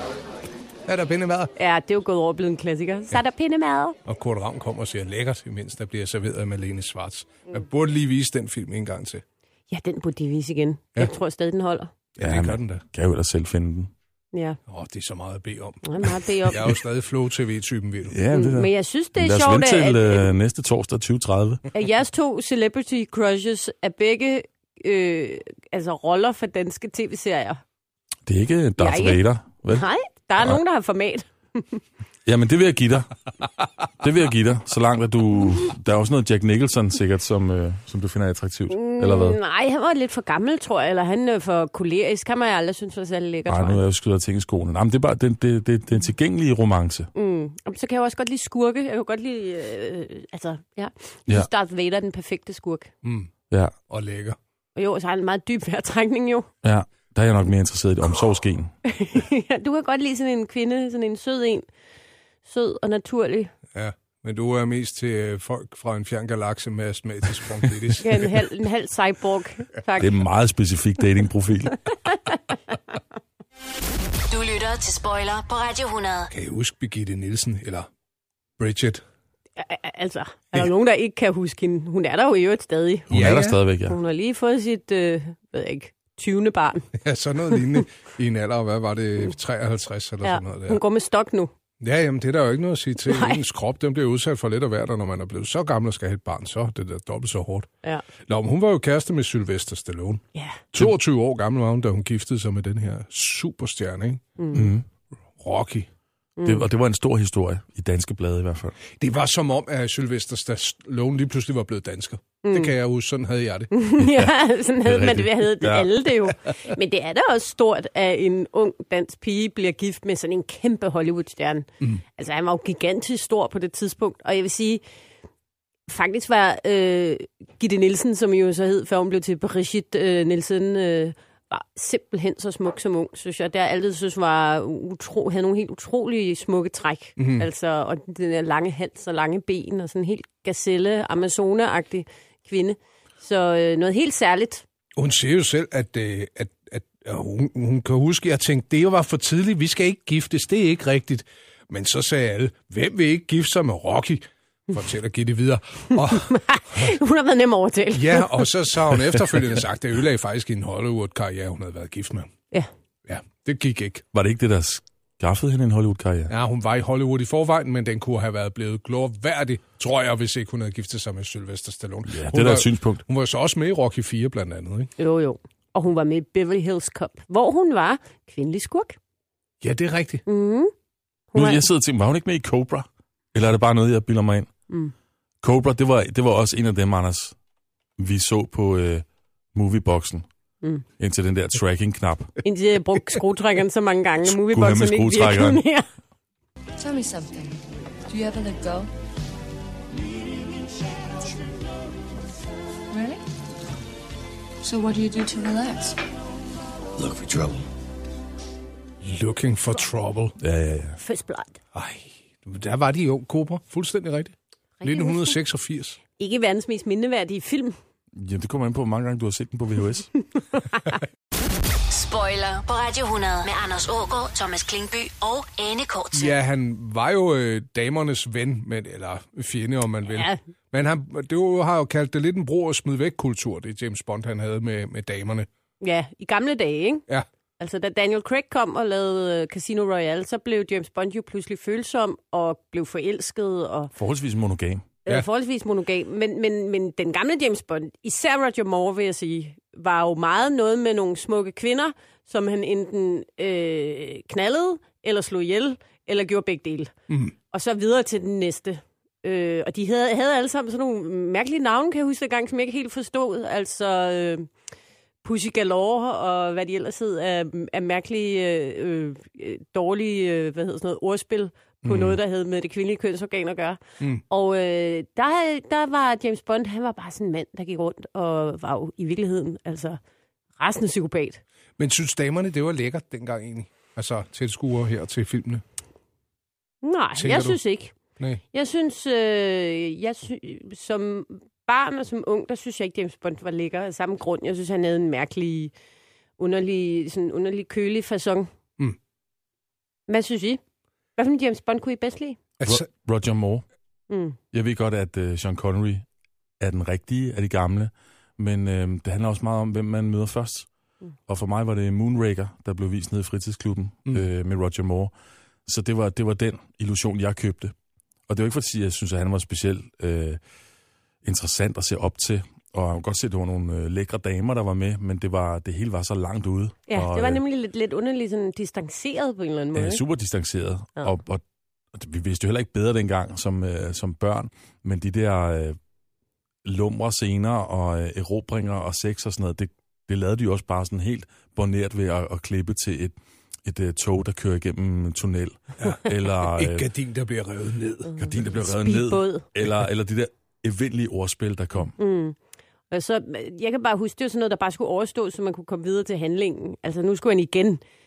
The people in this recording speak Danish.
Er der pindemad? Ja, det er jo gået over og blevet en klassiker. Så er der pindemad. Og Kurt Ravn kommer og siger, lækkert, imens der bliver serveret af Malene Schwartz. Man burde lige vise den film en gang til. Ja, den burde de vise igen. Ja. Jeg tror stadig, den holder. Ja, det han gør den da. Kan jo ellers selv finde den. Ja, Åh, oh, det er så meget at bede om. den er meget bed op. Jeg er jo stadig Flow TV-typen, ved du. Ja, det Mm, Men jeg synes, det Lad er os sjovt, vente til at, øh, næste torsdag 2030. at jeres to celebrity crushes er begge øh, altså roller for danske tv-serier. Det er ikke Darth Jeg er ikke- Vader, vel? Nej, der er nogen, der har format. Jamen, det vil jeg give dig. Det vil jeg give dig, så langt at du... Der er også noget Jack Nicholson sikkert, som, øh, som du finder attraktivt, Mm, eller hvad? Nej, han var lidt for gammel, tror jeg, eller han er for kolerisk. Han må jeg aldrig synes var særlig lækker, tror Nej, nu er jeg. jeg jo skyder ting i skoene. Nej, men det er bare den, det, det, den tilgængelige romance. Mm. Og Så kan jeg jo også godt lide skurke. Jeg kan godt lide, øh, altså, ja. Jeg Ja. synes, Darth Vader er den perfekte skurk. Ja, Og lækker. Og jo, så har han en meget dyb vejrtrækning, jo. ja. Der er jeg nok mere interesseret i et omsorgsgen. Ja, du kan godt lide sådan en kvinde, sådan en sød en. Sød og naturlig. Ja. Men du er mest til øh, folk fra en fjern galakse med astmatisk bronkitis. Ja, en halv, en halv cyborg, Det er faktisk. en meget specifik datingprofil. Du lytter til Spoiler på Radio 100. Kan I huske Birgitte Nielsen, eller Bridget? Altså, er der nogen, der ikke kan huske hende? Hun er der jo i øvrigt stadig. Hun Ja, ja, er der ja. stadigvæk, ja. Hun har lige fået sit, øh, ved jeg ikke, 20. barn. Ja, sådan noget lignende i en alder, af, hvad var det, 53 eller ja. Ja, sådan noget hun der. går med stok nu. Ja, jamen det er der jo ikke noget at sige til. Nej. Ens krop, den bliver udsat for lidt af hvert, og når man er blevet så gammel og skal have et barn, så er det der dobbelt så hårdt. Ja. Nå, men hun var jo kæreste med Sylvester Stallone. ja. 22 år gammel var hun, da hun giftede sig med den her superstjerne, ikke? Mm. Rocky. Mm. Det, og det var en stor historie, i danske blade i hvert fald. Det var som om, at Sylvester Stallone lige pludselig var blevet dansker. Mm. Det kan jeg huske, sådan havde jeg det. ja, sådan havde man det, rigtigt. hvad hedder det Ja. alle det jo. Men det er da også stort, at en ung dansk pige bliver gift med sådan en kæmpe Hollywood-stjerne. Mm. Altså, han var jo gigantisk stor på det tidspunkt, og jeg vil sige, faktisk var øh, Gitte Nielsen, som jo så hed, før hun blev til Brigitte øh, Nielsen, øh, var simpelthen så smuk som ung, synes jeg. Det har jeg altid synes var utro, havde nogle helt utrolige smukke træk. Mhm. Mm. Altså, og den der lange hals og lange ben, og sådan en helt gazelle, amazone-agtig kvinde. Så øh, noget helt særligt. Hun siger jo selv, at, øh, at, at, at hun, hun kan huske, at jeg tænkte, det var for tidligt, vi skal ikke giftes, det er ikke rigtigt. Men så sagde alle, hvem vil ikke gifte sig med Rocky? Fortæller Gitte videre. Og, Hun har været nem at overtale. ja, og så, så har hun efterfølgende sagt, det ødelagde faktisk en Hollywood-karriere, hun havde været gift med. Ja. Ja, det gik ikke. Var det ikke det, der skaffede hende en Hollywood-karriere? Ja, hun var i Hollywood i forvejen, men den kunne have været blevet glorværdig, tror jeg, hvis ikke hun havde giftet sig med Sylvester Stallone. Ja, det er da et synspunkt. Hun var så også med i Rocky 4 blandt andet, ikke? Jo, jo. Og hun var med i Beverly Hills Cop, hvor hun var kvindelig skurk. Ja, det er rigtigt. Mm. Hun Nu, var- jeg sidder og tænker, var hun ikke med i Cobra? Eller er det bare noget, jeg bilder mig ind? Mm. Cobra, det var, det var også en af dem, Anders, vi så på øh, movieboxen. Mm. Indtil den der tracking-knap. Indtil jeg brugte øh, skruetrækkeren så mange gange, at movieboxen med ikke virkede skruetrækkeren. mere. Tell me something. Do you ever let go? Really? So what do you do to relax? Look for trouble. Looking for trouble. Ja, ja, ja. First blood. Ej, der var de jo, Cobra. Fuldstændig rigtigt. 1986. Ikke verdens mest mindeværdige film. Jamen, det kommer ind på, hvor mange gange du har set den på VHS. Spoiler på Radio 100 med Anders Ågaard, Thomas Klingby og Anne Kortsen. Ja, han var jo øh, damernes ven, men, eller fjende, om man vil. Ja. Men han, det jo, har jo kaldt det lidt en brug og smid væk kultur, det James Bond, han havde med, med damerne. Ja, i gamle dage, ikke? Ja, Altså, da Daniel Craig kom og lavede øh, Casino Royale, så blev James Bond jo pludselig følsom og blev forelsket og Forholdsvis monogam. ja. Ja. øh, forholdsvis monogam. Men, men, men den gamle James Bond, især Roger Moore, vil jeg sige, var jo meget noget med nogle smukke kvinder, som han enten øh, knaldede, eller slog ihjel, eller gjorde begge dele. Mm. Og så videre til den næste. Øh, og de havde, havde alle sammen sådan nogle mærkelige navne, kan jeg huske dengang, som jeg ikke helt forstod. Altså... Øh, Pussy Galore og hvad de ellers hed, er, er mærkelige, øh, øh, øh, dårlige, øh, hvad hedder sådan noget, ordspil på mm. noget, der havde med det kvindelige kønsorgan at gøre. Mm. Og øh, der, der var James Bond, han var bare sådan en mand, der gik rundt og var jo i virkeligheden altså rasende psykopat. men synes damerne, det var lækkert dengang egentlig? Altså tilskuere her til filmene. Nej, Tænker jeg du? synes ikke. Nej. Jeg synes, øh, jeg sy- som barn og som ung, der synes jeg ikke, James Bond var lækker af samme grund. Jeg synes, han havde en mærkelig, underlig, sådan underlig kølig façon. Mm. Hvad synes I? Hvad for en James Bond kunne I bedst lide? Altså, Ro- Roger Moore. Mm. Jeg ved godt, at øh, Sean Connery er den rigtige af de gamle, men øh, det handler også meget om, hvem man møder først. Mm. Og for mig var det Moonraker, der blev vist nede i fritidsklubben mm. øh, med Roger Moore. Så det var, det var den illusion, jeg købte. Og det var ikke for at sige, at jeg synes, at han var specielt øh, interessant at se op til. Og jeg kunne godt se, at det var nogle øh, lækre damer, der var med, men det, var, det hele var så langt ude. Ja, og, det var øh, nemlig lidt, lidt underligt sådan distanceret på en eller anden måde. øh, ikke? super distanceret. Ja. Ja. Og, og, og vi vidste jo heller ikke bedre dengang som, øh, som børn, men de der øh, lumre scener og øh, erobringer og sex og sådan noget, det, det lavede de jo også bare sådan helt bornert ved at, at klippe til et, et øh, tog, der kører igennem en tunnel. Ja. Eller et øh, gardin, der bliver revet ned. gardin, der blev revet ned. Speedbåd. Eller, eller de der evindelige ordspil, der kom. Mm. Og så, øh, jeg kan bare huske, det var sådan noget, der bare skulle overstås, så man kunne komme videre til handlingen. Altså, nu skulle han igen